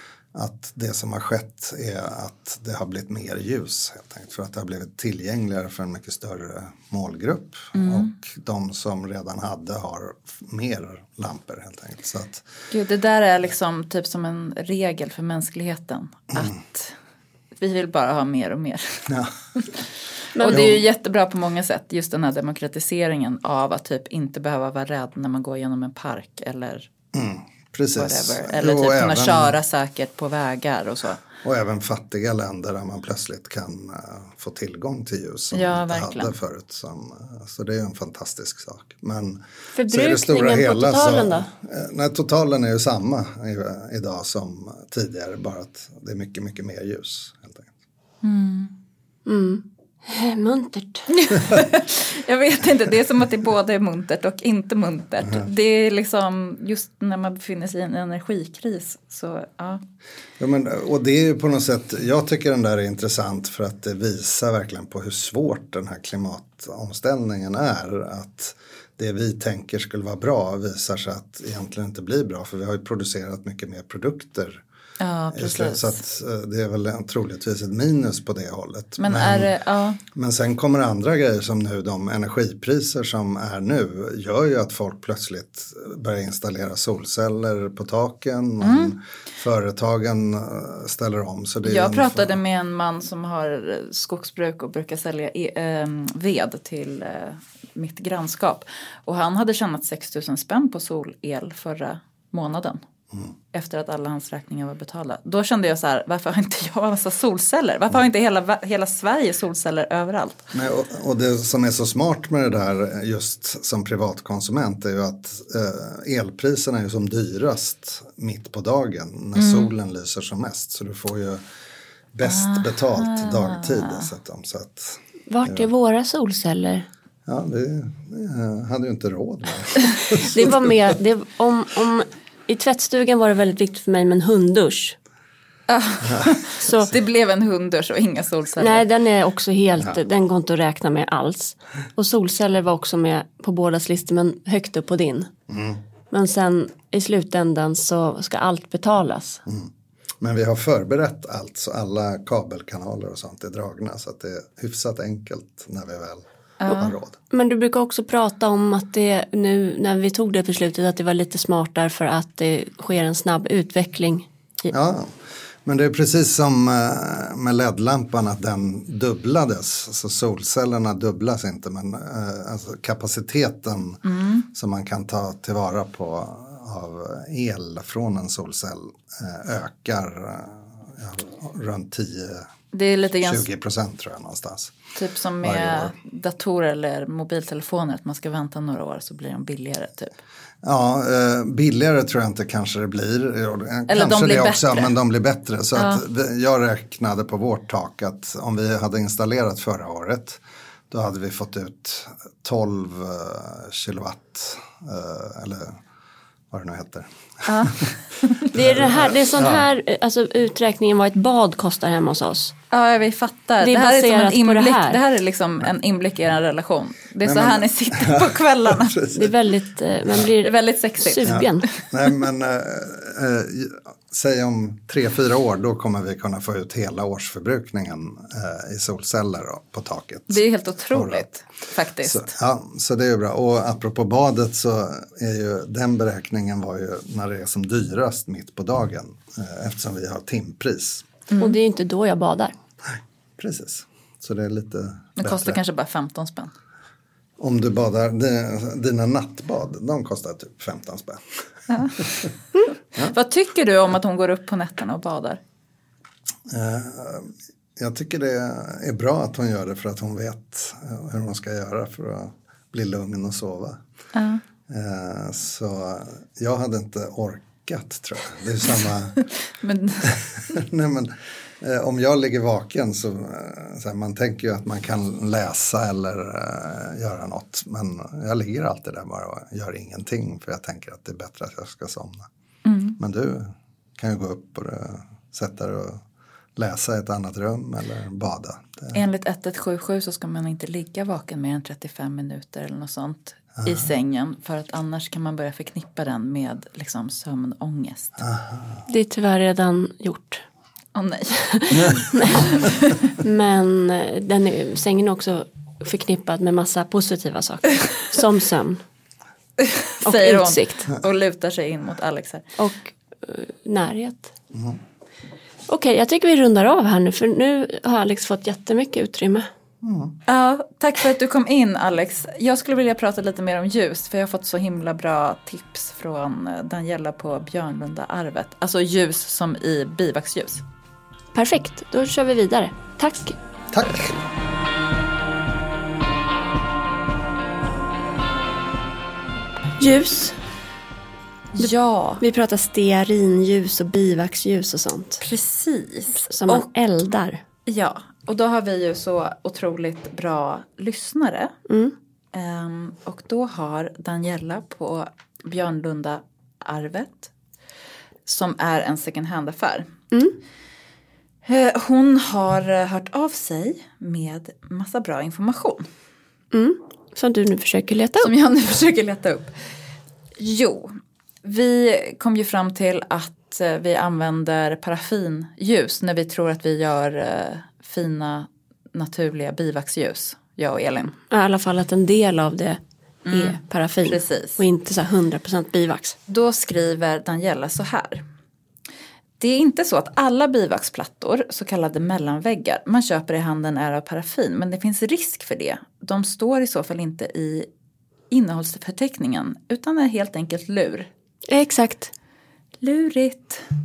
att det som har skett är att det har blivit mer ljus helt enkelt för att det har blivit tillgängligare för en mycket större målgrupp Mm. och de som redan hade har f- mer lampor helt enkelt. Så att, Gud, det där är liksom typ som en regel för mänskligheten. Mm. Att vi vill bara ha mer och mer. ja. och det är ju jättebra på många sätt. Just den här demokratiseringen av att typ inte behöva vara rädd när man går genom en park eller Precis. whatever. Eller typ Och kunna även- köra säkert på vägar och så. Och även fattiga länder där man plötsligt kan eh, få tillgång till ljus som Ja, man inte verkligen. hade förut. Som, eh, så det är ju en fantastisk sak. Men Förbrukningen på totalen då? eh, Nej, totalen är ju samma i, idag som tidigare, bara att det är mycket, mycket mer ljus. Helt enkelt. Eh, Muntert. Jag vet inte, det är som att det både är muntert och inte muntert. Mm. Det är liksom just när man befinner sig i en energikris. Så, ja. Ja, men, och det är ju på något sätt, jag tycker den där är intressant för att det visar verkligen på hur svårt den här klimatomställningen är. Att det vi tänker skulle vara bra visar sig att egentligen inte bli bra för vi har ju producerat mycket mer produkter. ja, i slut. precis. Så att eh, det är väl en- troligtvis ett minus på det hållet. Men är det, ja. Men sen kommer andra grejer som nu de energipriser som är nu gör ju att folk plötsligt börjar installera solceller på taken. Men Företagen eh, ställer om. Så det är Mm. Jag en- pratade med en man som har eh, skogsbruk och brukar sälja e- ehm, ved till eh, mitt grannskap. Och han hade tjänat 6 000 spänn på solel förra månaden. Mm. Efter att alla hans räkningar var betalda. Då kände jag så här, varför har inte jag en massa solceller? Varför har inte hela, va- hela Sverige solceller överallt? Nej, och, och det som är så smart med det där eh, just som privatkonsument är ju att eh, elpriserna är ju som dyrast mitt på dagen när Mm. solen lyser som mest. Så du får ju bäst Ah. betalt dagtid dessutom. Så att, Vart är våra solceller? ja, vi, vi eh, hade ju inte råd med det. Det var mer, det, om, om, i tvättstugan var det väldigt viktigt för mig med en hunddusch. Så, Det blev en hunddusch och inga solceller. nej, den är också helt, den går inte att räkna med alls. Och solceller var också med på bådas listor men högt upp på din. Men sen i slutändan så ska allt betalas. Men vi har förberett allt så alla kabelkanaler och sånt är dragna så att det är hyfsat enkelt när vi väl har råd. Men du brukar också prata om att det nu när vi tog det beslutet att det var lite smart därför att det sker en snabb utveckling. I, Ja, men det är precis som eh, med LED-lampan att den dubblades. Så solcellerna dubblas inte men eh, alltså kapaciteten Mm. som man kan ta tillvara på av el från en solcell eh, ökar eh, ja, runt 10-20 Det är lite grann procent tror jag någonstans. typ som varje med år. datorer eller mobiltelefoner. Att man ska vänta några år så blir de billigare typ. Ja, eh, billigare tror jag inte kanske det blir. Jo, det- de kanske blir det också, bättre. men de blir bättre. Så att vi- jag räknade på vårt tak att om vi hade installerat förra året då hade vi fått ut 12 eh, kilowatt eh, eller vad det nu heter. det är, det här, det är sån här, alltså uträkningen vad ett bad kostar hemma hos oss. Ja, vi fattar. Det Det, är här är som en baserat på det inblick. Det här. här. är liksom en inblick i er relation. Det är så men- här ni sitter på kvällarna. Det är väldigt, eh, man blir Det är väldigt sexigt. sugen. Nej men eh, eh, säg om tre fyra år då kommer vi kunna få ut hela årsförbrukningen eh, i solceller på taket. Det är helt otroligt faktiskt. Så, ja, så det är ju bra. Och apropå badet så är ju den beräkningen var ju när det är som dyrast mitt på dagen eh, eftersom vi har timpris. Mm. Och det är inte då jag badar. Precis. Så det är lite Det kostar bättre. kanske bara 15 spänn. Om du badar, di- dina nattbad, de kostar typ 15 spänn. Vad tycker du om att hon går upp på nätterna och badar? Eh, Jag tycker det är bra att hon gör det för att hon vet eh, hur hon ska göra för att bli lugn och sova. Eh, Så jag hade inte orkat tror jag. Det är samma Men, Nej, men, eh, om jag ligger vaken så, eh, så här, man tänker ju att man kan läsa eller eh, göra något. Men jag ligger alltid där bara och gör ingenting för jag tänker att det är bättre att jag ska somna. Men du kan ju gå upp och eh, sätta dig och läsa i ett annat rum eller bada. Det, enligt 1177 så ska man inte ligga vaken mer än 35 minuter eller något sånt i sängen. För att annars kan man börja förknippa den med liksom sömnångest. Det är tyvärr redan gjort. Åh nej. Men eh, den är, sängen är också förknippad med massa positiva saker. Som sömn Och Säger hon utsikt. och lutar sig in mot Alex här. och eh, närhet. Okej, jag tycker vi rundar av här nu för nu har Alex fått jättemycket utrymme. Ja, tack för att du kom in Alex. Jag skulle vilja prata lite mer om ljus för jag har fått så himla bra tips från eh, Daniela på Björnlunda arvet. Alltså ljus som i bivaxljus. Perfekt, då kör vi vidare. Tack. Tack! Ljus. Ja, Vi pratar stearinljus och bivaxljus och sånt. precis. Som man eldar. Ja, och då har vi ju så otroligt bra lyssnare. Ehm, och då har Daniela på Björnlunda Arvet som är en second hand-affär. Eh, Hon har eh, hört av sig med massa bra information Som du nu försöker leta upp. som jag nu försöker leta upp. Jo, vi kom ju fram till att eh, vi använder paraffinljus när vi tror att vi gör eh, fina naturliga bivaxljus, jag och Elin. I alla fall att en del av det är paraffin. Precis. Och inte så här 100% bivax. Då skriver Daniela så här. Det är inte så att alla bivaxplattor, så kallade mellanväggar, man köper i handen är av paraffin, men det finns risk för det. De står i så fall inte i innehållsförteckningen, utan är helt enkelt lur. Exakt. Lurigt.